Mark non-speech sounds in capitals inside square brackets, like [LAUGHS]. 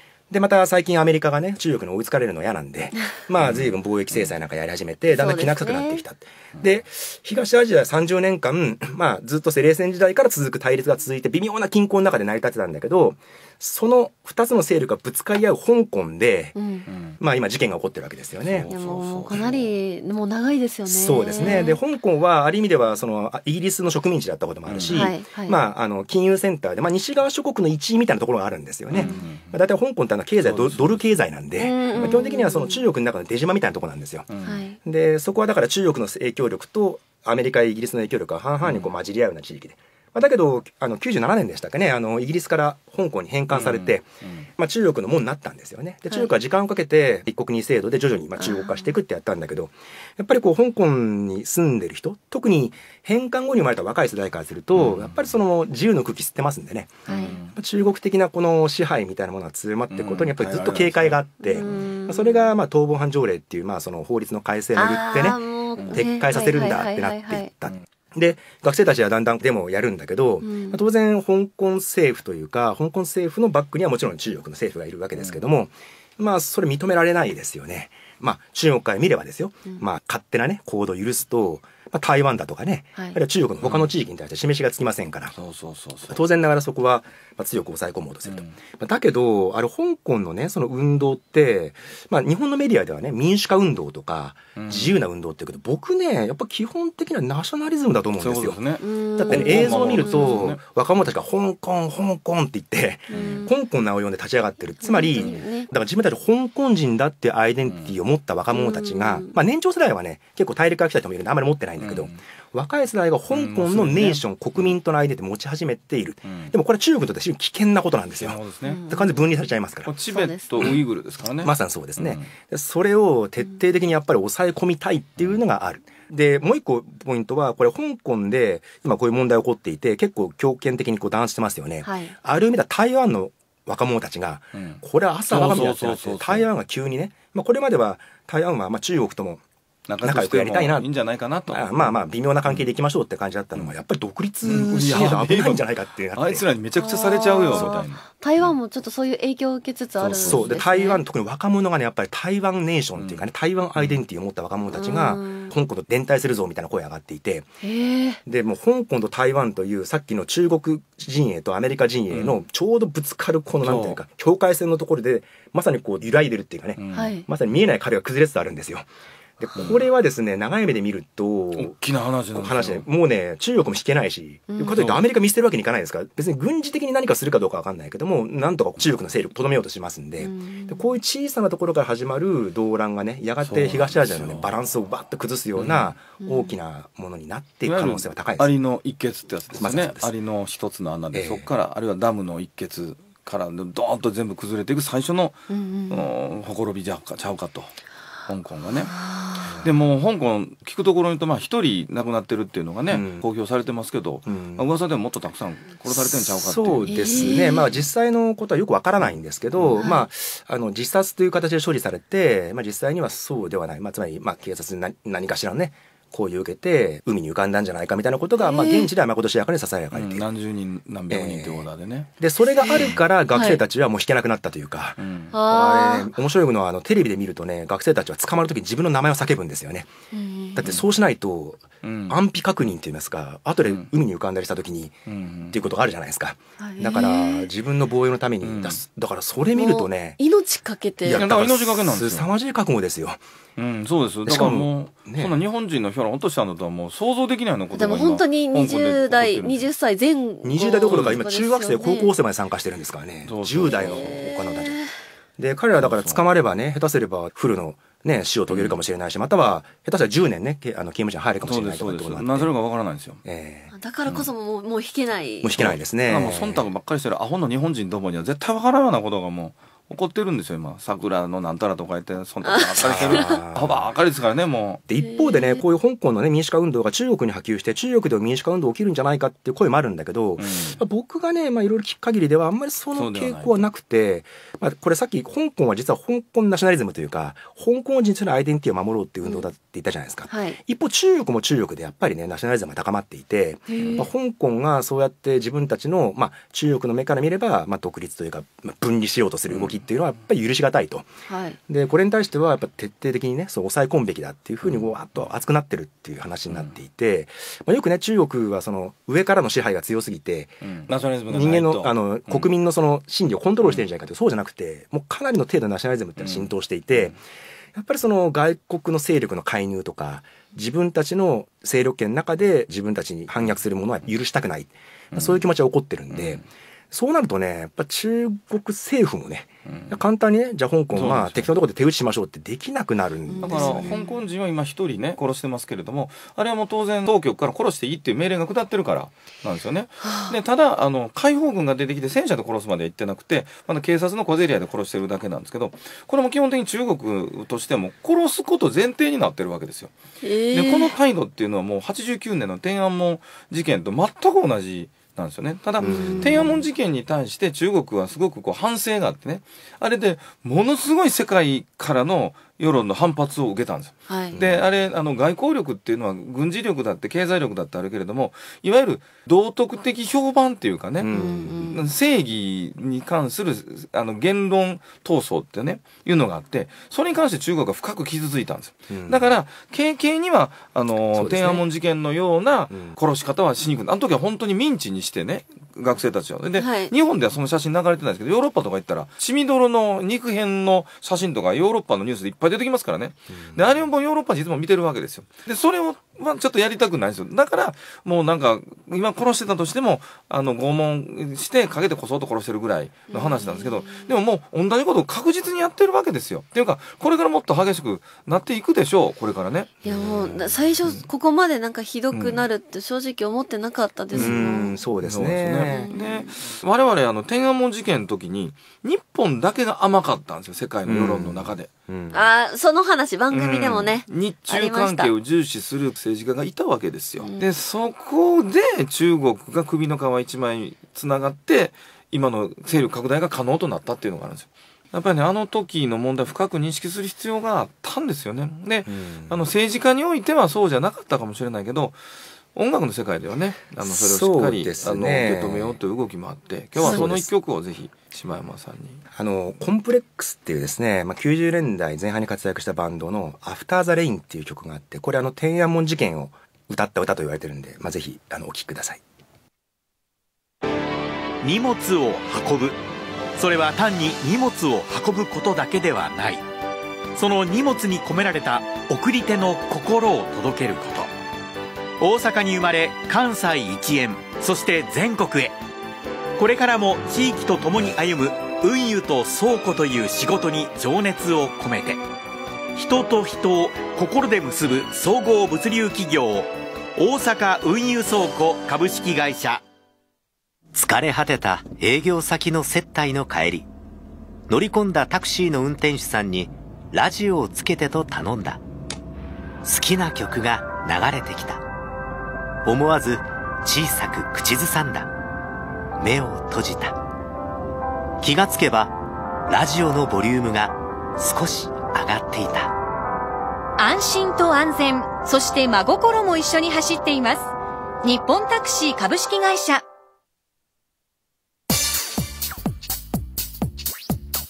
でまた最近アメリカがね中国に追いつかれるの嫌なんで [LAUGHS] まあ随分貿易制裁なんかやり始めてだんだんきな臭くなってきたで,、東アジア30年間、[LAUGHS] まあ、ずっと冷戦時代から続く対立が続いて微妙な均衡の中で成り立ってたんだけどその2つの勢力がぶつかり合う香港で、うん。うんまあ今事件が起こってるわけですよねかなりもう長いですよね。そうですね。で、香港はある意味では、その、あイギリスの植民地だったこともあるし、うんはいはいまあ、あの、金融センターで、まあ、西側諸国の一位みたいなところがあるんですよね。うんまあ、大体香港って経済ド、ドル経済なんで、うんまあ基本的にはその中国の中の出島みたいなところなんですよ。で、そこはだから中国の影響力とアメリカ、イギリスの影響力が半々にこう混じり合うような地域で。まあ、だけど、あの、97年でしたっけね、あの、イギリスから香港に返還されて、うんまあ、中国のものになったんですよね。ではい。中国は時間をかけて一国二制度で徐々にまあ中国化していくってやったんだけどやっぱりこう香港に住んでる人特に返還後に生まれた若い世代からすると、うん。やっぱりその自由の空気吸ってますんでね。はい。中国的なこの支配みたいなものが強まっていくことにやっぱりずっと警戒があって、うんまあそれがまあ逃亡犯条例っていうまあその法律の改正をめぐってね撤回させるんだってなっていった。はいはいはいはい。で学生たちはだんだんデモをやるんだけど、うん。まあ当然香港政府というか香港政府のバックにはもちろん中国の政府がいるわけですけども、まあそれ認められないですよね。まあ中国から見ればですよ、うん。まあ勝手なね行動を許すと、まあ、台湾だとかね、はい。あるいは中国の他の地域に対して示しがつきませんから、そうそうそうそう。当然ながらそこはまあ強く抑え込もうとすると。うん。まあだけど、あれ、香港のね、その運動って、まあ、日本のメディアではね、民主化運動とか、うん。自由な運動って言うけど、僕ね、やっぱ基本的にはナショナリズムだと思うんですよ。ね。うん。だってね、うん映像を見るとね、若者たちが香港、香港って言って、うん。香港の名を呼んで立ち上がってる。つまり、だから自分たち香港人だっていうアイデンティティを持った若者たちが、うん。まあ年長世代はね、結構大陸から来た人もいるんであんまり持ってないんだけど、うん若い世代が香港のネーション、国民とのアイデンティティを持ち始めている。うんでもこれは中国にとって非常に危険なことなんですよ。そうですねで完全に分離されちゃいますから。チベットウイグルですからねまさにそうですね。でそれを徹底的にやっぱり抑え込みたいっていうのがある。で、もう一個ポイントは、これ香港で今こういう問題起こっていて、結構強権的にこう弾圧してますよね。はい。ある意味では台湾の若者たちが、うんこれは朝我が身だってなって台湾が急にね、まあこれまでは台湾はまあ中国とも仲良くやりたいな。いいんじゃないかなと。あまあまあ微妙な関係でいきましょうって感じだったのが、やっぱり独立しないと危ないんじゃないかってあいつらにめちゃくちゃされちゃうよみたいな。台湾もちょっとそういう影響を受けつつあるんですね。そう。で台湾特に若者がねやっぱり台湾ネーションっていうかね、台湾アイデンティティを持った若者たちが、うん。香港と連帯するぞみたいな声が上がっていて。へえ。でもう香港と台湾というさっきの中国陣営とアメリカ陣営のちょうどぶつかるこのなんていうか境界線のところでまさにこう揺らいでるっていうかね。まさに見えない壁が崩れつつあるんですよ。でこれはですね長い目で見ると大きな話な話でもうね中国も引けないし、うん。かといってアメリカ見捨てるわけにいかないですか。ら別に軍事的に何かするかどうかわかんないけどもなんとか中国の勢力とどめようとしますんで,、うん。でこういう小さなところから始まる動乱がねやがて東アジアの、ね、バランスをバッと崩すような大きなものになっていく可能性は高いです。アリの一穴ってやつですね。まアリの一つの穴で、ええ。そこからあるいはダムの一穴からドーンと全部崩れていく最初の、うんうん。うんほころびじゃうかちゃうかと。香港がねでも香港聞くところによるとまあ一人亡くなってるっていうのがね、うん。公表されてますけど、うん。まあ噂でももっとたくさん殺されてんちゃうかっていう。そうですね、えー。まあ実際のことはよくわからないんですけど、まああの自殺という形で処理されて、まあ実際にはそうではない、まあつまりまあ警察に何何かしらのね行為を受けて海に浮かんだんじゃないかみたいなことが、まあ現地ではまことしやかに囁かれている。うん何十人何百人というオーダーでね、でそれがあるから学生たちはもう引けなくなったというか。うん。あれあね面白いのはあのテレビで見るとね学生たちは捕まる時に自分の名前を叫ぶんですよね。ーだってそうしないとうん。安否確認って言いますか後でうん。海に浮かんだりした時にうんっていうことがあるじゃないですか。はいだから自分の防衛のために出すだからそれ見るとね命かけて。いやだから命がけなんですよ。凄まじい覚悟ですよ。うん、そうですだしからもう、ね。そんな日本人の評論落としたのとはもう想像できないようなことでも本当に香港で20代起こってるんです20歳前後20代どころか今中学生高校生生まで参加してるんですからね。そうそう10代の他のたち。で彼らだから捕まればね下手すればフルのね死を遂げるかもしれないしまたは下手したら10年ねけあの刑務所に入るかもしれないとかってことがあってなぜるかわからないんですよ。ええ。だからこそもうもう引けないもう引けない。ですねだからもう忖度ばっかりしてるアホの日本人どもには絶対わからんようなことがもう起こってるんですよ今。桜のなんたらとか言って忖度ばっかりしてる。ばっかりですからねもで一方でねこういう香港のね民主化運動が中国に波及して中国でも民主化運動起きるんじゃないかっていう声もあるんだけど、う、うん僕がね、まあ、いろいろ聞く限りではあんまりその傾向はなくてまあ、これさっき香港は実は香港ナショナリズムというか香港人とのアイデンティティを守ろうっていう運動だって言ったじゃないですか。はい。一方中国も中国でやっぱりねナショナリズムが高まっていて、まあ、香港がそうやって自分たちの、まあ、中国の目から見れば、まあ、独立というか、まあ、分離しようとする動きっていうのはやっぱり許しがたいと。はい。でこれに対してはやっぱ徹底的にねそう抑え込むべきだっていうふうにわーっと熱くなってるっていう話になっていて、まあ、よくね中国はその上からの支配が強すぎてうん。ナショナリズムが人ないと間のあの国民のその心理をコントロールしてるんじゃないかというそうじゃなくてもうかなりの程度のナショナリズムってのは浸透していて、やっぱりその外国の勢力の介入とか自分たちの勢力圏の中で自分たちに反逆するものは許したくない、そういう気持ちは起こってるんで、そうなるとねやっぱ中国政府もね、簡単にねじゃあ香港は適当なところで手打ちしましょうってできなくなるんだからですよね。香港人は今一人ね殺してますけれどもあれはもう当然当局から殺していいっていう命令が下ってるからなんですよね。でただあの解放軍が出てきて戦車で殺すまでは行ってなくてまだ警察の小競り合いで殺してるだけなんですけどこれも基本的に中国としても殺すこと前提になってるわけですよ。えでこの態度っていうのはもう89年の天安門事件と全く同じなんですよね。ただ天安門事件に対して中国はすごくこう反省があってね。あれでものすごい世界からの世論の反発を受けたんですよ。はい。であれあの外交力っていうのは軍事力だって経済力だってあるけれどもいわゆる道徳的評判っていうかね、うん正義に関するあの言論闘争ってねいうのがあってそれに関して中国が深く傷ついたんですよ、うん。だから軽々にはあの、ね。天安門事件のようなうん。殺し方はしにくい。あの時は本当にミンチにしてね学生たちをで、はい。日本ではその写真流れてないですけどヨーロッパとか行ったら血みどろの肉片の写真とかヨーロッパのニュースでいっぱい出てきますからね、であれをもヨーロッパ人いつも見てるわけですよ。でそれをまあ、ちょっとやりたくないんですよだからもうなんか今殺してたとしてもあの拷問してかけてこそっと殺してるぐらいの話なんですけどでももう同じことを確実にやってるわけですよっていうかこれからもっと激しくなっていくでしょうこれからねいやもうな最初ここまでなんかひどくなるって正直思ってなかったですもうんん。そうですそうね。ですねで我々あの天安門事件の時に日本だけが甘かったんですよ世界の世論の中で。うんあーその話番組でもね。うん日中関係を重視する政治家がいたわけですよ。うんでそこで中国が首の皮一枚つながって今の勢力拡大が可能となったっていうのがあるんですよ。やっぱりねあの時の問題を深く認識する必要があったんですよね。で、うんあの政治家においてはそうじゃなかったかもしれないけど音楽の世界ではねあのそれをしっかり、そうですあのね受け止めようという動きもあって今日はその一曲をぜひ島山さんに。あのコンプレックスっていうですね、まあ、90年代前半に活躍したバンドの「アフター・ザ・レイン」っていう曲があってこれあの天安門事件を歌った歌と言われてるんで、まあ、ぜひあのお聴きください。荷物を運ぶそれは単に荷物を運ぶことだけではないその荷物に込められた送り手の心を届けること大阪に生まれ関西一円そして全国へ。これからも地域と共に歩む運輸と倉庫という仕事に情熱を込めて人と人を心で結ぶ総合物流企業大阪運輸倉庫株式会社。疲れ果てた営業先の接待の帰り乗り込んだタクシーの運転手さんにラジオをつけてと頼んだ。好きな曲が流れてきた。思わず小さく口ずさんだ。目を閉じた。気がつけばラジオのボリュームが少し上がっていた。安心と安全そして真心も一緒に走っています。日本タクシー株式会社。